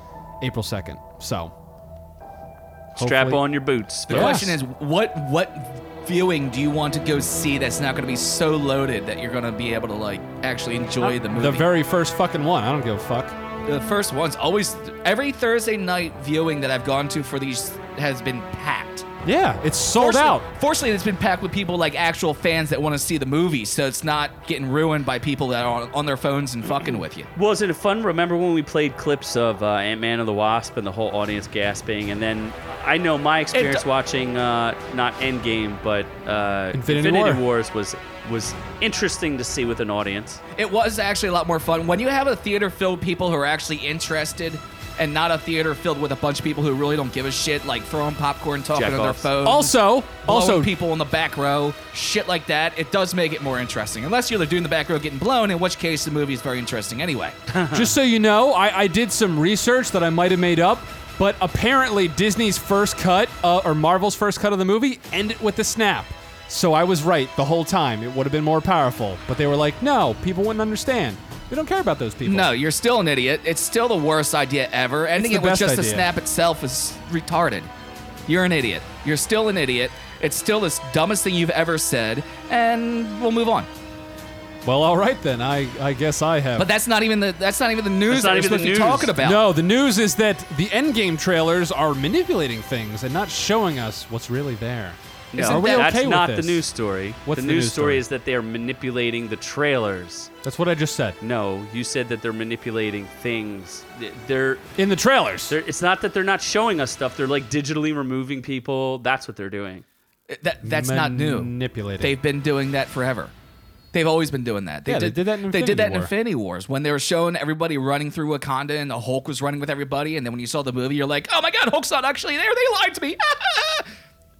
April 2nd. So Strap hopefully- on your boots. The Yeah. question is, what what viewing do you want to go see that's not going to be so loaded that you're going to be able to like actually enjoy the movie? Uh, The very first fucking one. I don't give a fuck. The first one's always every Thursday night viewing that I've gone to for these has been packed. Yeah, it's sold out. Fortunately- Fortunately, it's been packed with people like actual fans that want to see the movie, so it's not getting ruined by people that are on, on their phones and fucking with you. Wasn't it fun? Remember when we played clips of uh, Ant Man and the Wasp and the whole audience gasping? And then I know my experience watching uh, not Endgame, but uh, Infinity War. Wars was was interesting to see with an audience. It was actually a lot more fun when you have a theater filled with people who are actually interested. And not a theater filled with a bunch of people who really don't give a shit, like throwing popcorn, talking on their Jack-offs. phone. Also, blowing also people in the back row, shit like that. It does make it more interesting, unless you're the dude in the back row getting blown, in which case the movie is very interesting anyway. just so you know, I, I did some research that I might have made up, but apparently Disney's first cut uh, or Marvel's first cut of the movie ended with the snap. So I was right the whole time. It would have been more powerful, but they were like, "No, people wouldn't understand. We don't care about those people." no, you're still an idiot. It's still the worst idea ever. Ending the it with best just a idea. snap itself is retarded. You're an idiot. You're still an idiot. It's still the dumbest thing you've ever said, and we'll move on. Well, all right then. I I guess I have. But that's not even the that's not even the news That's not that we're even supposed the to be news. talking about. no, the news is that the Endgame trailers are manipulating things and not showing us what's really there. Isn't Are we that- okay That's with not this? the news story. What's the, the news news story story? is that they are manipulating the trailers. That's what I just said. No, you said that they're manipulating things. They're, In the trailers. they're it's not that they're not showing us stuff. They're like digitally removing people. That's what they're doing. That, that's not new. Manipulating. They've been doing that forever. They've always been doing that. They Yeah, they did, did that in they did Infinity that in War. Infinity Wars when they were showing everybody running through Wakanda and the Hulk was running with everybody, and then when you saw the movie, you're like, "Oh my God, Hulk's not actually there. They lied to me."